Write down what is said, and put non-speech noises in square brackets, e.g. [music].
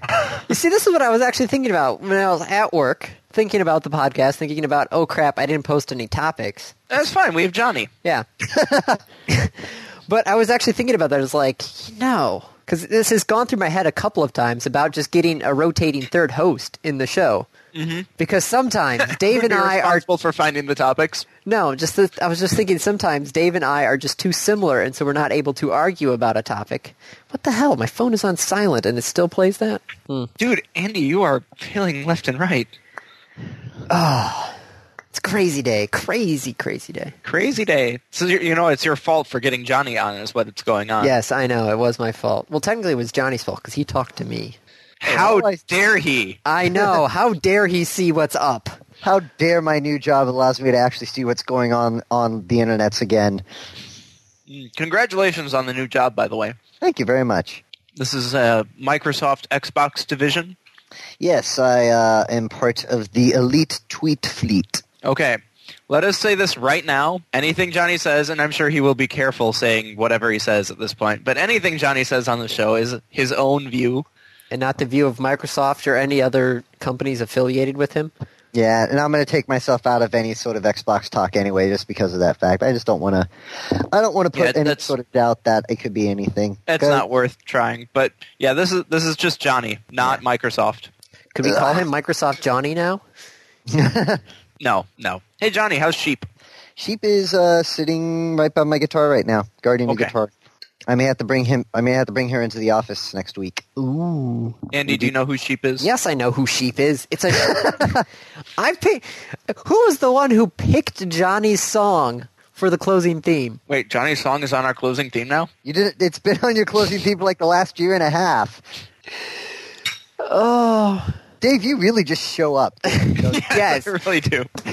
You see, this is what I was actually thinking about when I was at work, thinking about the podcast, thinking about, oh crap, I didn't post any topics. That's fine. We have Johnny. Yeah. [laughs] but I was actually thinking about that. It's like, no. Because this has gone through my head a couple of times about just getting a rotating third host in the show. Mm-hmm. Because sometimes Dave Would and be I are responsible for finding the topics. no, just the, I was just thinking sometimes Dave and I are just too similar, and so we're not able to argue about a topic. What the hell? My phone is on silent, and it still plays that. Dude, Andy, you are failing left and right. It's crazy day, crazy crazy day. Crazy day. So you you know it's your fault for getting Johnny on is what's going on. Yes, I know it was my fault. Well, technically, it was Johnny's fault because he talked to me. How Well, I- dare he? I know. How dare he see what's up? How dare my new job allows me to actually see what's going on on the internets again. Mm, Congratulations on the new job, by the way. Thank you very much. This is uh, Microsoft Xbox division. Yes, I uh, am part of the elite tweet fleet. Okay, let us say this right now. Anything Johnny says, and I'm sure he will be careful saying whatever he says at this point, but anything Johnny says on the show is his own view. and not the view of Microsoft or any other companies affiliated with him. Yeah, and I'm going to take myself out of any sort of Xbox talk anyway, just because of that fact. I just don't want to. I don't want to Yeah, put any that's- sort of doubt that it could be anything. It's Go- not worth trying. But yeah, this is this is just Johnny, not Microsoft. Could we call him Microsoft Johnny now? No, no. Hey Johnny, how's sheep? Sheep is uh, sitting right by my guitar right now, guarding Okay. the guitar. I may have to bring him. I may have to bring her into the office next week. Ooh. Andy, do you know who sheep is? Yes, I know who Sheep is. [laughs] It's a. I pick. Who was the one who picked Johnny's song for the closing theme? Wait, Johnny's song is on our closing theme now? [laughs] You did. It's been on your closing theme for like the last year and a half. Oh. Dave, you really just show [laughs] up. Yes. I really do.